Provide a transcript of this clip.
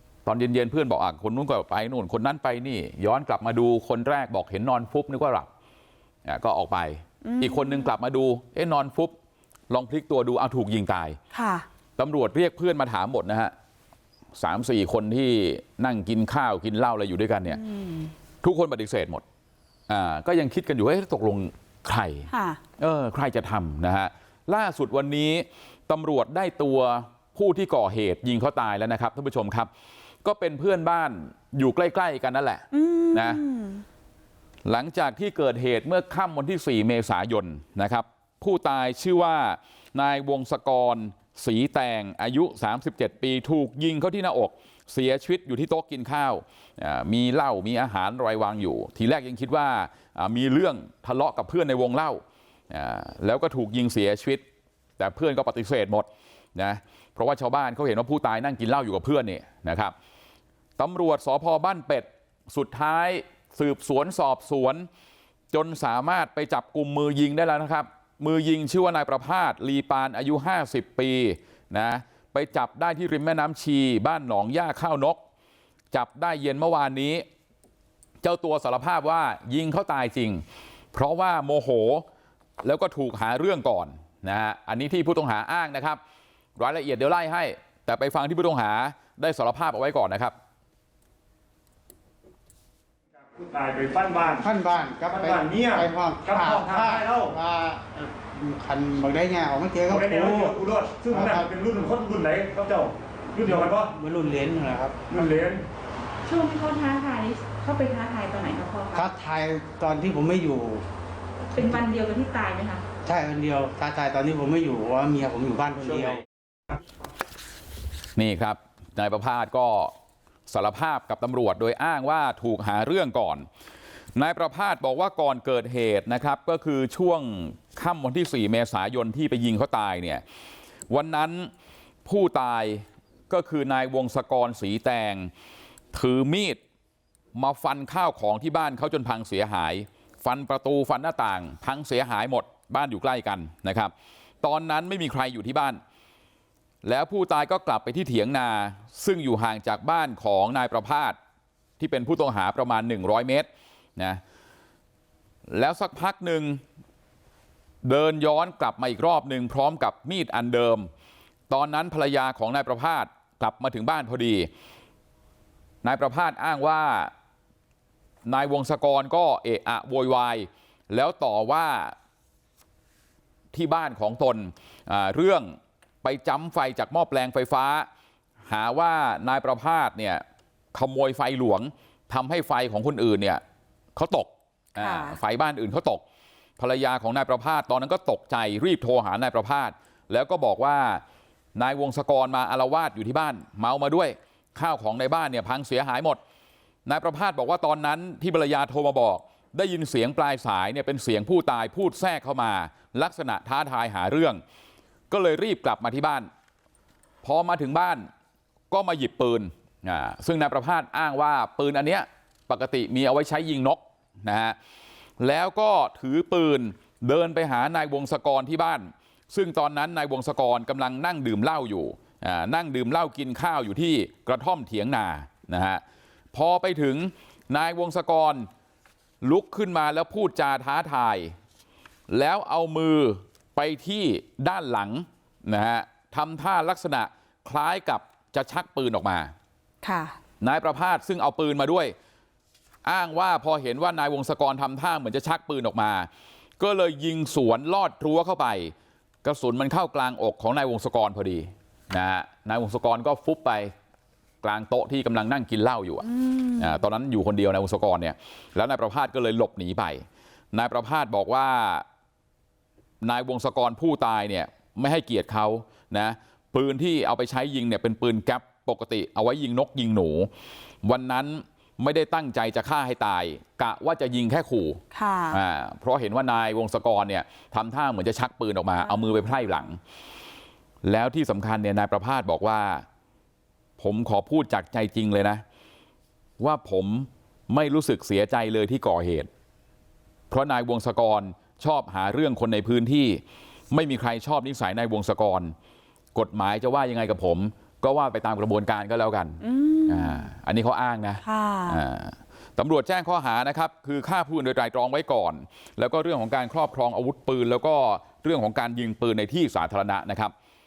ตอนเย็นๆเพื่อนบอกอะคนนู้นก็ไปนู่นคนนั้นไปนี่ย้อนกลับมาดูคนแรกบอกเห็นนอนฟุบนึกว่าหลับอะก็ออกไป อีกคนนึงกลับมาดูเอ๊ะนอนฟุบลองพลิกตัวดูเอาถูกยิงตายค่ะตำรวจเรียกเพื่อนมาถามหมดนะฮะสามสี่คนที่นั่งกินข้าวกินเหล้าอะไรอยู่ด้วยกันเนี่ยทุกคนปฏิเสธหมดอ่าก็ยังคิดกันอยู่ว่าเอ๊ะตกลงใครค่ะเออใครจะทำนะฮะล่าสุดวันนี้ตำรวจได้ตัวผู้ที่ก่อเหตุยิงเขาตายแล้วนะครับท่านผู้ชมครับก็เป็นเพื่อนบ้านอยู่ใกล้ๆกันนั่นแหละอืมนะ หลังจากที่เกิดเหตุเมื่อค่ำวันที่4เมษายนนะครับผู้ตายชื่อว่านายวงศกรสีแตงอายุ37ปีถูกยิงเข้าที่หน้าอกเสียชีวิตอยู่ที่โต๊ะกินข้าวมีเหล้ามีอาหารอะไรวางอยู่ทีแรกยังคิดว่ามีเรื่องทะเลาะกับเพื่อนในวงเล่าแล้วก็ถูกยิงเสียชีวิต แต่เพื่อนก็ปฏิเสธหมดนะเพราะว่าชาวบ้านเขาเห็นว่าผู้ตายนั่งกินเหล้าอยู่กับเพื่อนนี่นะครับตำรวจสพบ้านเป็ดสุดท้าย สืบสวนสอบสวนจนสามารถไปจับกลุ่มมือยิงได้แล้วนะครับมือยิงชื่อว่านายประภาสลีปานอายุ50ปีนะไปจับได้ที่ริมแม่น้ำชีบ้านหนองย่าข้าวนก จับได้เย็นเมื่อวานนี้ เจ้าตัวสารภาพว่ายิงเขาตายจริง เพราะว่าโมโหแล้วก็ถูกหาเรื่องก่อนนะฮะอันนี้ที่ผู้ต้องหาอ้างนะครับ รายละเอียดเดี๋ยวไล่ให้ แต่ไปฟังที่ผู้ต้องหาได้สารภาพเอาไว้ก่อนนะครับ ผู้ตายไปฟันบ้าน ขั้นบ้านกับขั้นไปบ้านเมียไปห้องกับห้องท้าทายเล่าว่าคันบักได้แง่ออกมาเจอเขากับได้แนวกูเดียวกูรอดซึ่งมันน่ะเป็นรุ่นคนรุ่นไหนเขาเจ้ารุ่นเดียวกันปะมารุ่นเหรียญนั่นแหละครับรุ่นเหรียญช่วงที่เขาท้าทายนี่เขาไปท้าทายตอนไหนคะพ่อท้าคะทายตอนที่ผมไม่อยู่ เป็นวันเดียวกับที่ตายไหมคะ ใช่คนเดียวท้าทายตอนที่ผมไม่อยู่เพราะว่าเมียผมอยู่บ้านคนเดียว นี่ครับนายประภาสก็ สารภาพกับตำรวจโดยอ้างว่าถูกหาเรื่องก่อนนายประภาสบอกว่าก่อนเกิดเหตุนะครับก็คือช่วงค่ำวันที่4เมษายนที่ไปยิงเขาตายเนี่ยวันนั้นผู้ตายก็คือนายวงศกรสีแตงถือมีดมาฟันข้าวของที่บ้านเขาจนพังเสียหายฟันประตูฟันหน้าต่างพังเสียหายหมดบ้านอยู่ใกล้กันนะครับตอนนั้นไม่มีใครอยู่ที่บ้าน แล้วผู้ตายก็กลับไปที่เถียงนาซึ่งอยู่ห่างจากบ้านของนายประภาสที่เป็นผู้ต้องหาประมาณ100เมตรนะแล้วสักพักหนึ่งเดินย้อนกลับมาอีกรอบหนึ่งพร้อมกับมีดอันเดิมตอนนั้นภรรยาของนายประภาสกลับมาถึงบ้านพอดีนายประภาสอ้างว่านายวงศกรก็เอะอะโวยวายแล้วต่อว่าที่บ้านของตนเรื่อง จ้ำไฟจากหม้อแปลงไฟฟ้าหาว่านายประภาสเนี่ยขโมยไฟหลวงทำให้ไฟของคนอื่นเนี่ยเขาตกอ่าค่ะไฟบ้านอื่นเขาตกภรรยาของนายประภาสตอนนั้นก็ตกใจรีบโทรหานายประภาสแล้วก็บอกว่านายวงศกรมาอารวาสอยู่ที่บ้านเมามาด้วยข้าวของในบ้านเนี่ยพังเสียหายหมดนายประภาสบอกว่าตอนนั้นที่ภรรยาโทรมาบอกได้ยินเสียงปลายสายเนี่ยเป็นเสียงผู้ตายพูดแทรกเข้ามาลักษณะท้าทายหาเรื่อง ก็เลยรีบกลับมาที่บ้านพอมาถึงบ้านก็มาหยิบปืนซึ่งนายประภาสอ้างว่าปืนอันเนี้ยปกติมีเอาไว้ใช้ยิงนกนะฮะแล้วก็ถือปืนเดินไปหานายวงศกรที่บ้านซึ่งตอนนั้นนายวงศกรกำลังนั่งดื่มเหล้าอยู่นั่งดื่มเหล้ากินข้าวอยู่ที่กระท่อมเถียงนานะฮะพอไปถึงนายวงศกรลุกขึ้นมาแล้วพูดจาท้าทายแล้วเอามือ ไปที่ด้านหลังนะฮะทำท่าลักษณะคล้ายกับจะชักปืนออกมาค่ะนายประภาสซึ่งเอาปืนมาด้วยอ้างว่าพอเห็นว่านายวงศกรทำท่าเหมือนจะชักปืนออกมาก็เลยยิงสวนลอดรั้วเข้าไปกระสุนมันเข้ากลางอกของนายวงศกรพอดีนะฮะนายวงศกรก็ฟุบไปกลางโต๊ะที่กำลังนั่งกินเหล้าอยู่อะอ่าตอนนั้นอยู่คนเดียวนายวงศกรเนี่ยแล้วนายประภาสก็เลยหลบหนีไปนายประภาสบอกว่า นายวงศกรผู้ตายเนี่ยไม่ให้เกียรติเขานะปืนที่เอาไปใช้ยิงเนี่ยเป็นปืนแก๊ปปกติเอาไว้ยิงนกยิงหนูวันนั้นไม่ได้ตั้งใจจะฆ่าให้ตายกะว่าจะยิงแค่ขู่ค่ะอ่าเพราะเห็นว่านายวงศกรเนี่ยทำท่าเหมือนจะชักปืนออกมาเอามือไปไพร่หลังแล้วที่สำคัญเนี่ยนายประภาสบอกว่าผมขอพูดจากใจจริงเลยนะว่าผมไม่รู้สึกเสียใจเลยที่ก่อเหตุเพราะนายวงศกร ชอบหาเรื่องคนในพื้นที่ไม่มีใครชอบนิสัยนายวงศกรกฎหมายจะว่ายังไงกับผมก็ว่าไปตามกระบวนการก็แล้วกันอืมอ่าอันนี้เขาอ้างนะค่ะอ่าตำรวจแจ้งข้อหานะครับคือฆ่าผู้อื่นโดยไตรตรองไว้ก่อนแล้วก็เรื่องของการครอบครองอาวุธปืนแล้วก็เรื่องของการยิงปืนในที่สาธารณะนะครับ